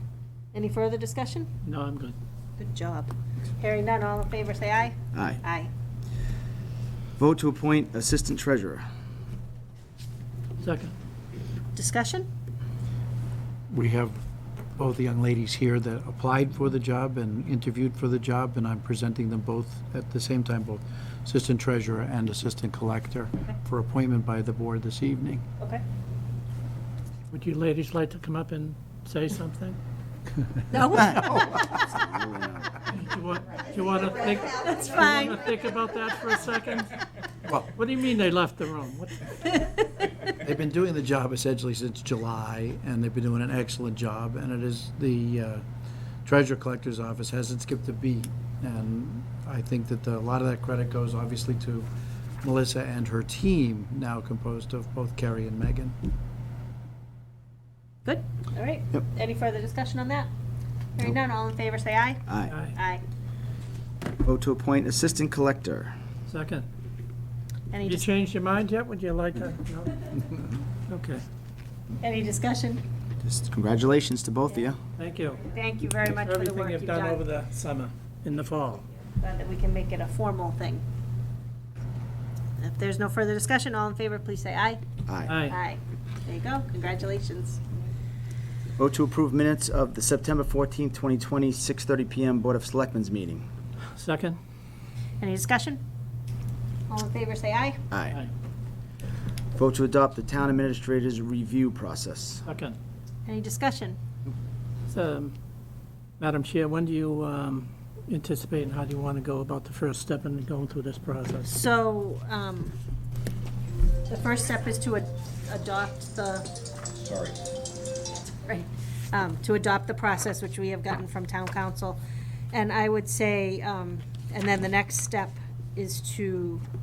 Any further discussion? No, I'm good. Good job. Hearing none, all in favor, say aye. Aye. Aye. Vote to appoint Assistant Treasurer. Second. Discussion? We have both the young ladies here that applied for the job and interviewed for the job, and I'm presenting them both at the same time, both Assistant Treasurer and Assistant Collector, for appointment by the board this evening. Okay. Would you ladies like to come up and say something? Do you want, do you want to think, do It's you want to fine. think about that for a second? Well- What do you mean they left the room? What- They've been doing the job essentially since July, and they've been doing an excellent job, and it is, the uh, Treasurer Collector's Office hasn't skipped a beat. And I think that the- a lot of that credit goes obviously to Melissa and her team, now composed of both Carrie and Megan. Good. All right. Yep. Any further discussion on that? Hearing none, all in favor, say aye. Aye. Aye. Aye. Vote to appoint Assistant Collector. Second. Any, You dis- changed your mind yet? Would you like to? No? Okay, any discussion? Just congratulations to both of you. thank you. Thank you very much for the Everything work you've you've done over done. the summer, in the fall. Glad that we can make it a formal thing. If there's no further discussion, all in favor, please say aye. Aye. Aye. Aye. There you go. Congratulations. Vote to approve minutes of the September 14th, 2020, 6:30 PM Board of Selectmen's meeting. Second? Any discussion? All in favor, say aye. Aye. Aye. Vote to adopt the town administrator's review process. Second. Any discussion? So, um, Madam Chair, when do you um, anticipate and how do you want to go about the first step in going through this process? So, um, the first step is to ad- adopt the. Sorry. Right, um, to adopt the process which we have gotten from town council. And I would say, um, and then the next step is to,